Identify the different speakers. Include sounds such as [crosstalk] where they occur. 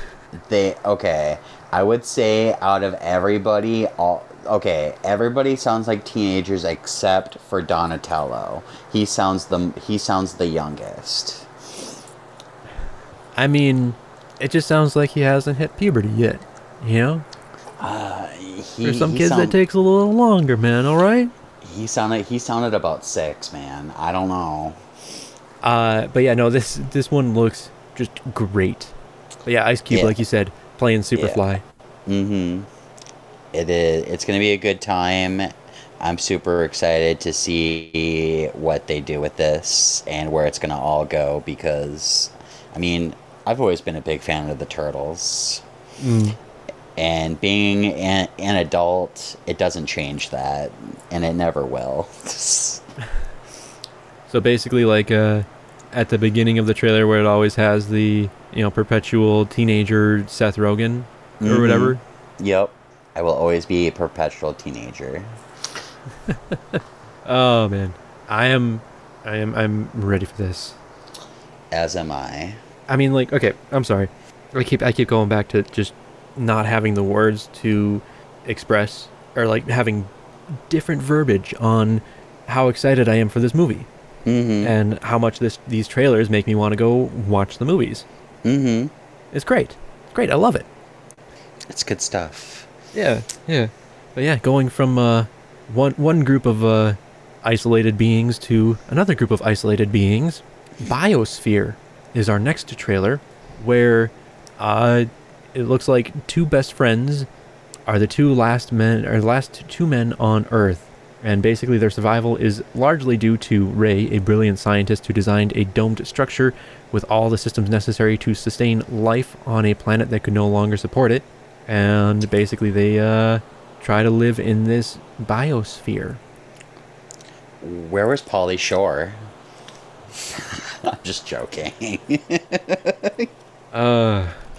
Speaker 1: they okay. I would say out of everybody, all okay, everybody sounds like teenagers except for Donatello. He sounds the he sounds the youngest.
Speaker 2: I mean, it just sounds like he hasn't hit puberty yet. You know,
Speaker 1: He,
Speaker 2: there's some
Speaker 1: he
Speaker 2: kids that
Speaker 1: sound-
Speaker 2: takes a little longer, man. All right.
Speaker 1: He sounded he sounded about six, man. I don't know.
Speaker 2: Uh, but yeah, no, this this one looks just great. But yeah, Ice Cube,
Speaker 1: Yeah.
Speaker 2: like you said, playing Superfly.
Speaker 1: Mm-hmm. It is. It's gonna be a good time. I'm super excited to see what they do with this and where it's gonna all go because, I mean, I've always been a big fan of the turtles, Mm. and being an, an adult, it doesn't change that, and it never will. [laughs]
Speaker 2: So basically, like uh, at the beginning of the trailer, where it always has the you know perpetual teenager Seth Rogen or
Speaker 1: Mhm.
Speaker 2: whatever.
Speaker 1: yep, I will always be a perpetual teenager.
Speaker 2: Oh man, I am, I am, I'm ready for this.
Speaker 1: As am I.
Speaker 2: I mean, like, okay, I'm sorry. I keep I keep going back to just not having the words to express or like having different verbiage on how excited I am for this movie
Speaker 1: Mm-hmm.
Speaker 2: and how much this these trailers make me want to go watch the movies.
Speaker 1: Mm-hmm.
Speaker 2: It's great. It's great. I love it.
Speaker 1: It's good stuff.
Speaker 2: Yeah. Yeah. But yeah, going from uh, one one group of uh, isolated beings to another group of isolated beings, Biosphere is our next trailer, where uh, it looks like two best friends are the two last men or last two men on Earth, and basically their survival is largely due to Ray, a brilliant scientist who designed a domed structure with all the systems necessary to sustain life on a planet that could no longer support it, and basically they uh, try to live in this biosphere.
Speaker 1: Where was Polly Shore? [laughs] I'm just joking.
Speaker 2: Uh,